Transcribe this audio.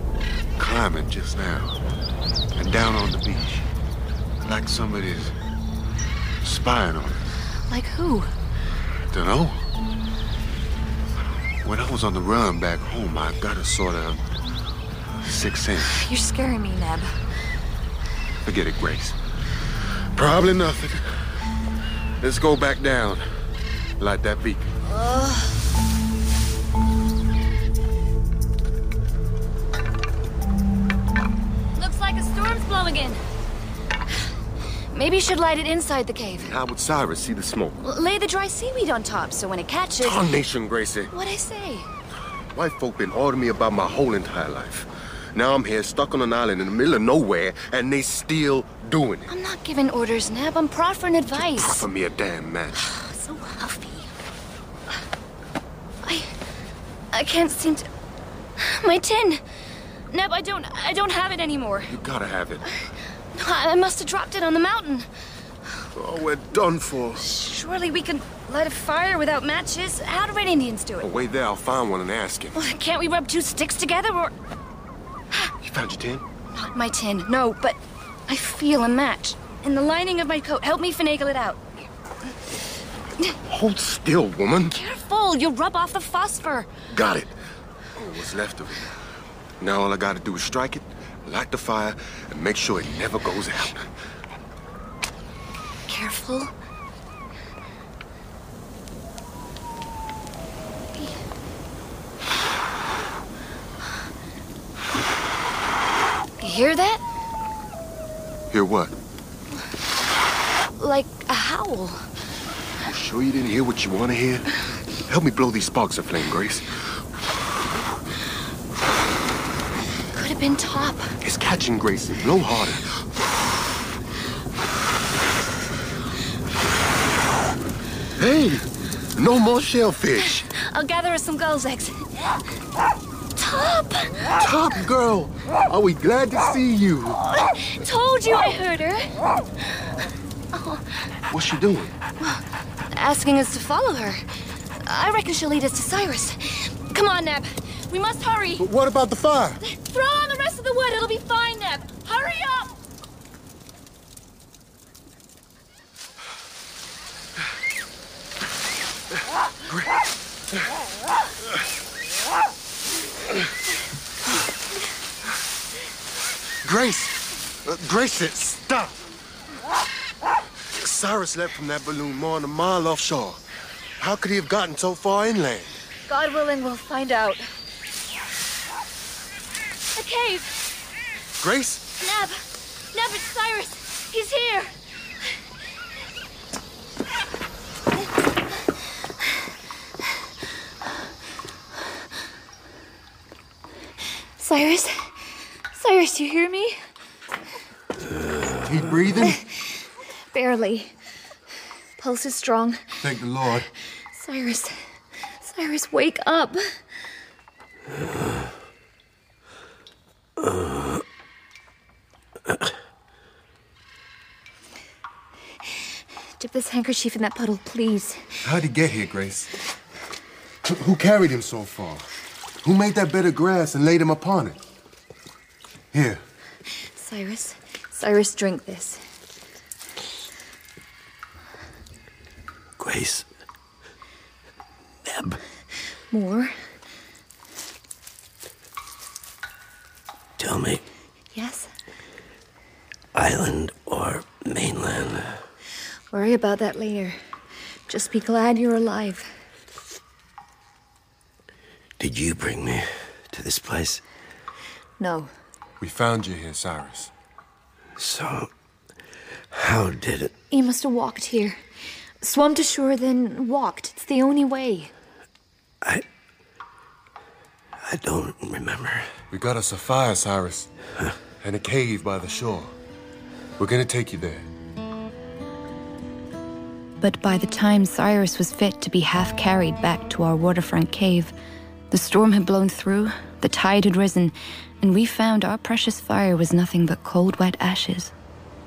climbing just now and down on the beach like somebody's spying on us. Like who? Dunno. When I was on the run back home, I got a sort of sixth sense. You're scaring me, Neb. Forget it, Grace. Probably nothing. Let's go back down. Light that beacon. Looks like a storm's blowing in. Maybe you should light it inside the cave. How would Cyrus see the smoke? L- Lay the dry seaweed on top so when it catches. Tarnation, Gracie. What'd I say? White folk been ordering me about my whole entire life. Now I'm here stuck on an island in the middle of nowhere, and they still doing it. I'm not giving orders, Neb. I'm proffering advice. Offer me a damn match. So huffy. I. I can't seem to. My tin! Neb, I don't. I don't have it anymore. You gotta have it. I, I must have dropped it on the mountain. Oh, we're done for. Surely we can light a fire without matches. How do Red Indians do it? Wait there, I'll find one and ask him. Can't we rub two sticks together or. You found your tin? Not my tin, no, but I feel a match. In the lining of my coat, help me finagle it out. Hold still, woman. Careful, you'll rub off the phosphor. Got it. Oh, what's left of it? Now all I gotta do is strike it, light the fire, and make sure it never goes out. Careful. You hear that? Hear what? Like a howl. You sure you didn't hear what you wanna hear? Help me blow these sparks aflame, Grace. Could have been top. It's catching, Gracie. Blow harder. Hey! No more shellfish! I'll gather us some gulls eggs. Top! Top girl, are we glad to see you? Told you I heard her. What's she doing? Asking us to follow her. I reckon she'll lead us to Cyrus. Come on, Neb. We must hurry. But what about the fire? Throw on the rest of the wood. It'll be fine, Neb. Hurry up! Grace! Uh, Grace, it, stop! Cyrus leapt from that balloon more than a mile offshore. How could he have gotten so far inland? God willing, we'll find out. The cave! Grace? Neb! Neb, it's Cyrus! He's here! Cyrus? Cyrus, you hear me? He breathing? Barely. Pulse is strong. Thank the Lord. Cyrus. Cyrus, wake up. Dip this handkerchief in that puddle, please. How'd he get here, Grace? Who- Who carried him so far? Who made that bed of grass and laid him upon it? Here, Cyrus, Cyrus, drink this. Grace. Neb, More? tell me, Yes? island or mainland? Worry about that later. Just be glad you're alive. Did you bring me to this place? No. we found you here, Cyrus. So, how did it? He must have walked here. Swum to shore, then walked. It's the only way. I. I don't remember. We got us a fire, Cyrus, and a cave by the shore. We're gonna take you there. But by the time Cyrus was fit to be half carried back to our waterfront cave, the storm had blown through, the tide had risen, and we found our precious fire was nothing but cold, wet ashes.